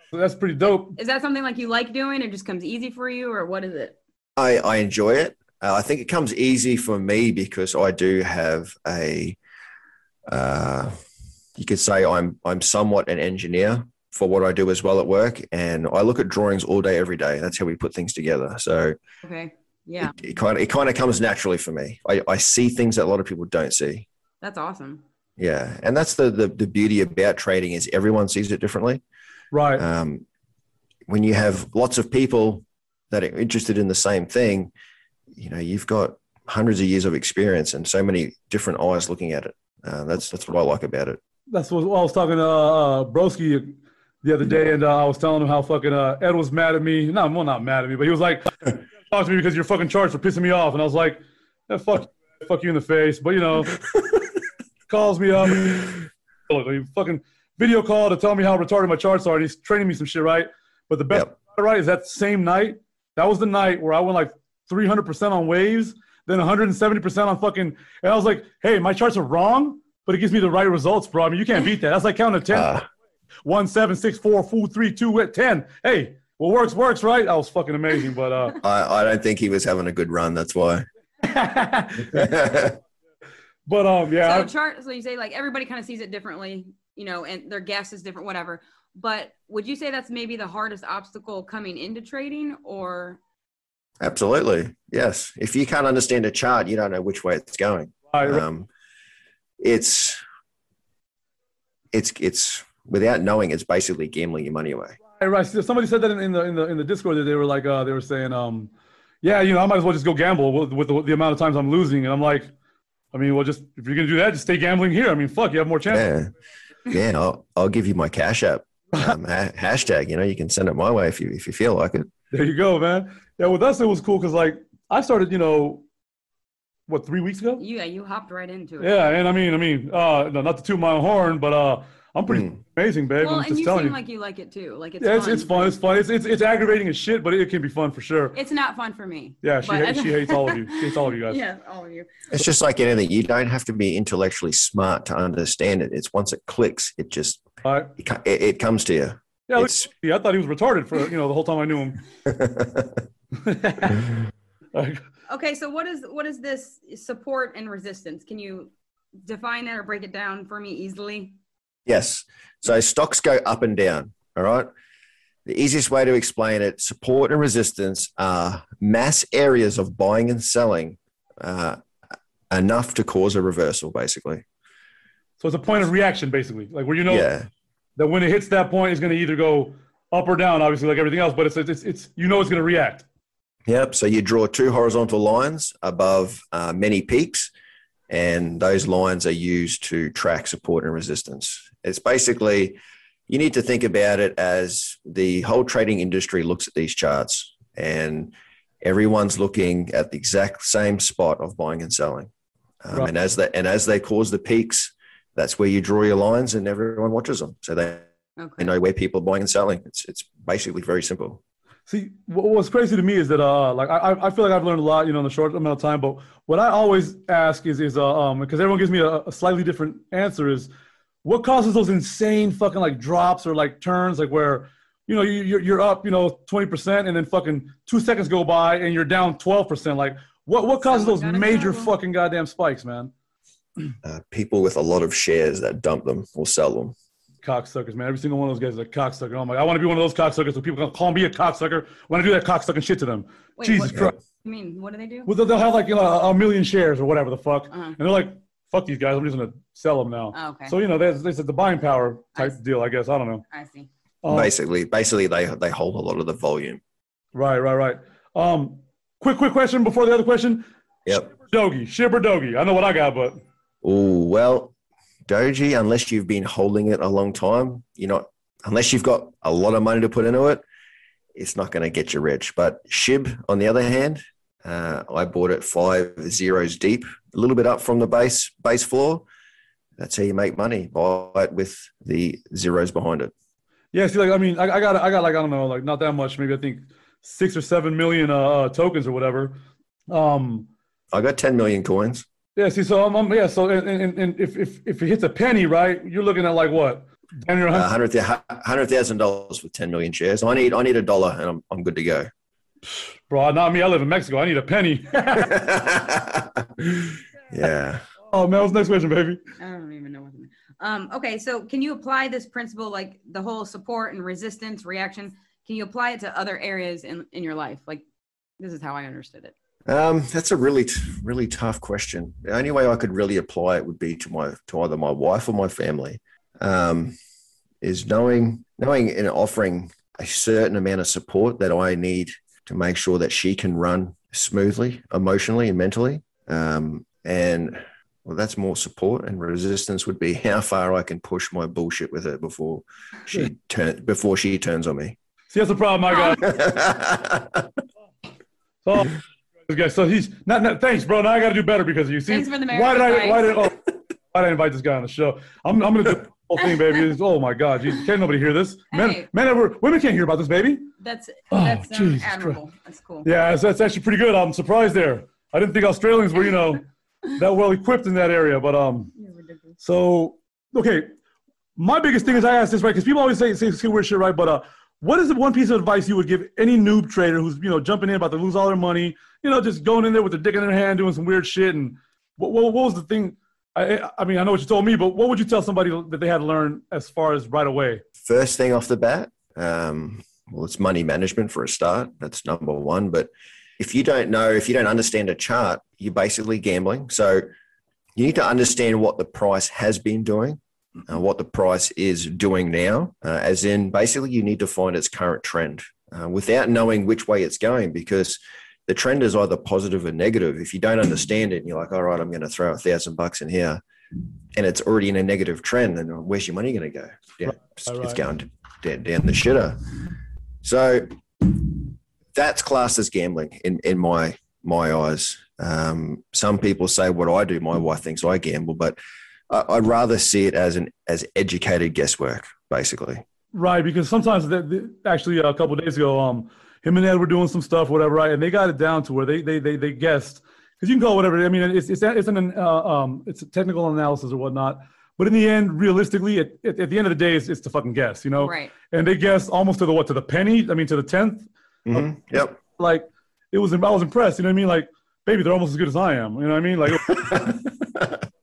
so that's pretty dope. Is that something like you like doing? It just comes easy for you, or what is it? I, I enjoy it. Uh, I think it comes easy for me because I do have a, uh, you could say I'm I'm somewhat an engineer for what I do as well at work, and I look at drawings all day, every day. That's how we put things together. So Okay. Yeah, it, it kind of it kind of comes naturally for me. I, I see things that a lot of people don't see. that's awesome. Yeah, and that's the, the the beauty about trading is everyone sees it differently. Right. Um, when you have lots of people that are interested in the same thing, you know you've got hundreds of years of experience and so many different eyes looking at it. Uh, that's that's what I like about it. That's what I was talking to uh, Broski the other day, and uh, I was telling him how fucking uh, Ed was mad at me. No, well, not mad at me, but he was like, "Talk to me because your fucking charts are pissing me off." And I was like, yeah, "Fuck, fuck you in the face." But you know, calls me up, look, he fucking video call to tell me how retarded my charts are, and he's training me some shit, right? But the best Yep. part, right is that same night. That was the night where I went like 300% on waves, then 170% on fucking. And I was like, hey, my charts are wrong, but it gives me the right results, bro. I mean, you can't beat that. That's like counting to 10. Uh, One, seven, six, four, fool, three, two, eight, 10. Hey, what works, works, right? I was fucking amazing, but uh, I I don't think he was having a good run. That's why. but um, yeah, so I- chart. So you say like everybody kind of sees it differently, you know, and their guess is different, whatever. But would you say that's maybe the hardest obstacle coming into trading, or Absolutely, yes. If you can't understand a chart, you don't know which way it's going. I- um, it's it's it's without knowing it's basically gambling your money away Right, right. So Somebody said that in, in the in the in the Discord that they were like uh, they were saying, um, yeah, you know, I might as well just go gamble with, with the, the amount of times I'm losing, and I'm like, I mean, well, just if you're gonna do that, just stay gambling here. I mean, fuck, you have more chances. Yeah, yeah. I'll, I'll give you my cash app um, ha- hashtag. You know, you can send it my way if you if you feel like it. There you go, man. Yeah, with us it was cool because like I started, you know, what three weeks ago? Yeah, you hopped right into it. Yeah, and I mean, I mean, uh, no, not to toot my own horn, but uh, I'm pretty Mm. amazing, babe. Well, I'm and just you telling seem you. like you like it too. Like it's yeah, it's, fun. it's fun. It's fun. It's, it's it's aggravating as shit, but it can be fun for sure. It's not fun for me. Yeah, she but- hates, she hates all of you. She hates all of you guys. Yeah, all of you. It's just like anything. You don't have to be intellectually smart to understand it. It's once it clicks, it just All right. it, co- it, it comes to you. Yeah, look, It's- yeah, I thought he was retarded for you know the whole time I knew him. Like, Okay, so what is what is this support and resistance? Can you define that or break it down for me easily? Yes. So stocks go up and down. All right. The easiest way to explain it support and resistance are mass areas of buying and selling uh, enough to cause a reversal, basically. so it's a point of reaction, basically, like where you know Yeah. that when it hits that point, it's going to either go up or down, obviously, like everything else. But it's it's it's you know it's going to react. Yep. So you draw two horizontal lines above uh, many peaks, and those lines are used to track support and resistance. It's basically, you need to think about it as the whole trading industry looks at these charts, and everyone's looking at the exact same spot of buying and selling. Um, Right. And as that and as they cause the peaks, that's where you draw your lines, and everyone watches them. So they, Okay. they know where people are buying and selling. It's it's basically very simple. See, what what's crazy to me is that uh, like I, I- I feel like I've learned a lot, you know, in a short amount of time. But what I always ask is is uh, um because everyone gives me a, a slightly different answer is what causes those insane fucking like drops or like turns like where you know you you're, you're up you know twenty percent and then fucking two seconds go by and you're down twelve percent like. What, what causes Someone those got in major trouble. fucking goddamn spikes, man? uh, people with a lot of shares that dump them or sell them. Cocksuckers, man. Every single one of those guys is a cocksucker. Oh my, I want to be one of those cocksuckers so people can call me a cocksucker when I do that cocksucking shit to them. Wait, Jesus what, Christ. I mean, what do they do? Well, they'll- they'll have like you know, a million shares or whatever the fuck, Uh-huh. and they're like, "Fuck these guys! I'm just gonna sell them now." Oh, okay, So you know, there's there's the buying power type I see. deal, I guess. I don't know. I see. Um, basically, basically they they hold a lot of the volume. right, right, right. Um, quick, quick question before the other question. Yep. Dogi, shib or dogi? I know what I got, but Oh well, Doji, unless you've been holding it a long time, you're not. Unless you've got a lot of money to put into it, it's not going to get you rich. But Shib, on the other hand, uh, I bought it five zeros deep, a little bit up from the base base floor. That's how you make money. Buy it with the zeros behind it. yeah. See, like I mean, I, I got I got like I don't know, like not that much. Maybe I think six or seven million uh, uh, tokens or whatever. Um, I got 10 million coins. yeah. See, so I'm, I'm yeah. So and, and, and if if if it hits a penny, right, you're looking at like what? Damn near a hundred. Uh, hundred thousand dollars for ten million shares. I need I need a dollar, and I'm I'm good to go. Bro, not me. I live in Mexico. I need a penny. yeah, Oh man, what's the next question, baby? I don't even know what. to- Um, okay, so can you apply this principle, like the whole support and resistance reaction? Can you apply it to other areas in in your life? Like, this is how I understood it. um, that's a really t- really tough question. The only way I could really apply it would be to my to either my wife or my family. Um, is knowing knowing and offering a certain amount of support that I need to make sure that she can run smoothly, emotionally and mentally. Um, and well, that's more support and resistance would be how far I can push my bullshit with her before she turn before she turns on me. See, that's the problem I got. So, Oh, this guy, so he's not, not- Thanks, bro. Now I got to do better because of you. See, Thanks for the why did I? marriage Why did? Oh, why did I invite this guy on the show? I'm, I'm gonna do the whole thing, baby. It's- oh my God, Jesus, can't nobody hear this? Men, Hey. men, ever, women can't hear about this, baby. That's Oh, that's um, Jesus admirable. That's cool. Yeah, that's, that's actually pretty good. I'm surprised there. I didn't think Australians were, you know, that well equipped in that area. But um, You're ridiculous. So okay, my biggest thing is I ask this right because people always say, say say weird shit right, but uh, what is the one piece of advice you would give any noob trader who's you know jumping in about to lose all their money, you know, just going in there with their dick in their hand doing some weird shit, and what what, what was the thing? I I- I mean I know what you told me, but what would you tell somebody that they had to learn as far as right away? First thing off the bat, um, well, it's money management for a start. That's number one. But if you don't know, if you don't understand a chart, you're basically gambling. So you need to understand what the price has been doing uh, what the price is doing now, uh, as in basically you need to find its current trend uh, without knowing which way it's going because the trend is either positive or negative. If you don't understand it and you're like, all right, I'm going to throw a thousand bucks in here and it's already in a negative trend, then "Oh, where's your money going to go? Yeah, it's, Right, it's right. going down, down the shitter. So that's classed as gambling in, in my my eyes. Um, some people say what I do. My wife thinks I gamble, but I, I'd rather see it as an as educated guesswork, basically. Right, because sometimes the, the, actually a couple days ago, um, him and Ed were doing some stuff, whatever, right? And they got it down to where they they they, they guessed because you can call it whatever. I mean, it's it's it's an uh, um it's a technical analysis or whatnot, but in the end, realistically, at at, at the end of the day, it's, it's to fucking guess, you know. Right. And they guessed almost to the what to the penny. I mean, to the tenth. Mhm. Yep. Like it was. I was impressed. You know what I mean? Like, baby, they're almost as good as I am. You know what I mean? Like,